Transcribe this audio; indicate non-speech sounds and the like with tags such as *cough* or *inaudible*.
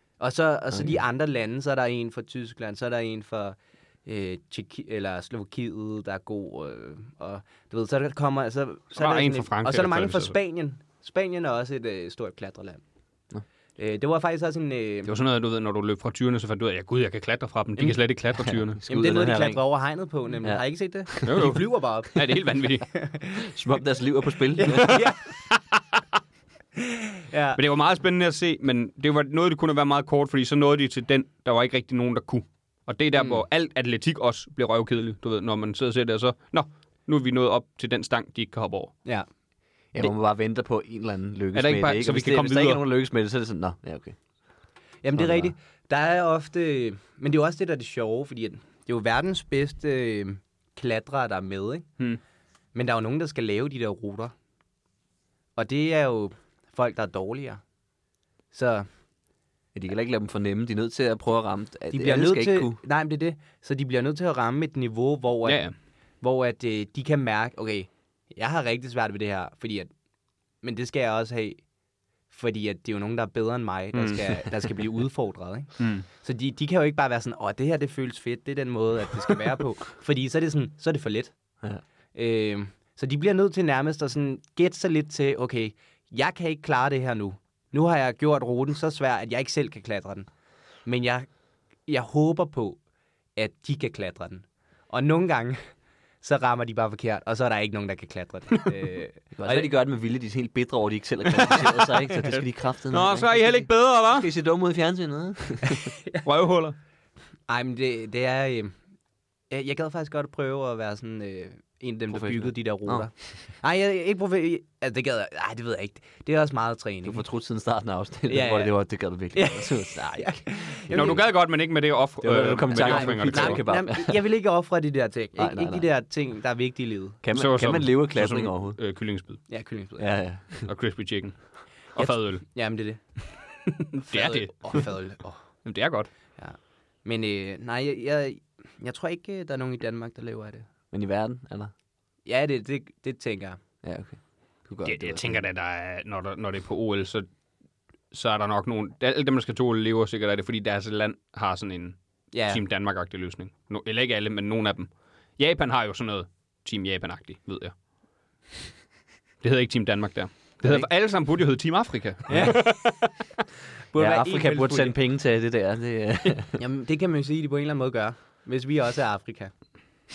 Og så, og så okay. de andre lande, så er der en fra Tyskland, så er der en fra øh, Tjekki, eller Slovakiet, der er god. Øh, og du ved, så der kommer... Så, så, er der sådan en fra Frankrig, Og så er der der mange fra kvalificerer Spanien. Spanien er også et øh, stort klatreland. Nå. Øh, det var faktisk også en... Øh, Det var sådan noget, du ved, når du løb fra tyrene, så fandt du ud af, ja gud, jeg kan klatre fra dem. De kan slet ikke *laughs* klatre tyrene. Skal Jamen, ud det er af noget, den her de klatrer ring. over hegnet på, nemlig. Ja. Har I ikke set det? Jo, jo. De flyver bare op. Ja, det er helt vanvittigt. Som om deres liv er på spil. ja. Men det var meget spændende at se, men det var noget, det kunne være meget kort, fordi så nåede de til den, der var ikke rigtig nogen, der kunne. Og det er der, mm. hvor alt atletik også bliver røvkedeligt, du ved, når man sidder og ser det, og så, nå, nu er vi nået op til den stang, de ikke kan hoppe over. ja. Ja, hvor man bare venter på en eller anden lykkes Er der ikke med bare- det, ikke? så Og vi hvis kan det, komme hvis der ikke er videre? nogen, der lykkes med det, så er det sådan, nå, ja, okay. Jamen, det er Sådan rigtigt. Der er ofte... Men det er også det, der er det sjove, fordi at det er jo verdens bedste øh, klatrere, der er med, ikke? Hmm. Men der er jo nogen, der skal lave de der ruter. Og det er jo folk, der er dårligere. Så Ja, de kan heller ikke lade dem fornemme. De er nødt til at prøve at ramme. de bliver Alle nødt skal til... Ikke kunne. Nej, men det er det. Så de bliver nødt til at ramme et niveau, hvor, at, Ja, ja. hvor at, øh, de kan mærke, okay, jeg har rigtig svært ved det her, fordi at, men det skal jeg også have, fordi at det er jo nogen, der er bedre end mig, der, skal, der skal blive udfordret. Ikke? Mm. Så de, de kan jo ikke bare være sådan, åh, det her det føles fedt, det er den måde, at det skal være på. Fordi så er det, sådan, så er det for let. Ja. Øh, så de bliver nødt til nærmest at sådan gætte sig lidt til, okay, jeg kan ikke klare det her nu. Nu har jeg gjort ruten så svær, at jeg ikke selv kan klatre den. Men jeg, jeg håber på, at de kan klatre den. Og nogle gange, *laughs* så rammer de bare forkert, og så er der ikke nogen, der kan klatre *laughs* den. øh, Det kan også være, de gør det med vilje. De er helt bedre over, at de ikke selv har kvalificeret sig, ikke? Så det skal de kraftedeme. Nå, ikke? så er I heller ikke bedre, Skal hva'? I se dumme ud i fjernsynet? ikke? Røvhuller. Ej, men det, det er... Øh, jeg, jeg gad faktisk godt at prøve at være sådan øh, en af dem, der Professionel. byggede de der ruter. Nej, jeg, jeg- ikke profe... Altså, det gad jeg... Ej, det ved jeg ikke. Det er også meget træning. Du har fortrudt siden starten af afsnittet, Ja, ja, ja. ja. hvor det var, det gør du virkelig. Ja. Nej, jeg Nå, du gad godt, men ikke med det offer. Det var, da du kom i med tanke de om offringer, pizza. det nej, kræver. kebab. nej, men jeg vil ikke ofre de der ting. Nej, Ikke- nej, ikke de der ting, der er vigtige i livet. kan, man, Så- kan så- man leve af så- klatring så- overhovedet? Øh, kyllingsbid Ja, kyllingspid. Ja. Ja, ja. og crispy *laughs* chicken. Og Jeg- fadøl. Jamen, det er det. Det er det. Åh, oh, fadøl. Oh. Jamen, det er godt. Men øh, nej, jeg, jeg, jeg tror ikke, øh, der er nogen i Danmark, der lever af det. Men i verden, eller? Ja, det, det, det tænker jeg. Ja, okay. Du gør, Det, jeg tænker da, der er, når, der, når det er på OL, så, så er der nok nogen... Alle dem, der skal til OL, lever sikkert af det, fordi deres land har sådan en Ja, ja. Team Danmark-agtig løsning. No, eller ikke alle, men nogle af dem. Japan har jo sådan noget Team Japan-agtigt, ved jeg. Det hedder ikke Team Danmark der. Det hedder, alle sammen burde jo hedde Team Afrika. burde Ja, være Afrika en burde sende fællespulje. penge til det der. Det, øh, Jamen, det kan man jo sige, de på en eller anden måde gør. Hvis vi også er Afrika.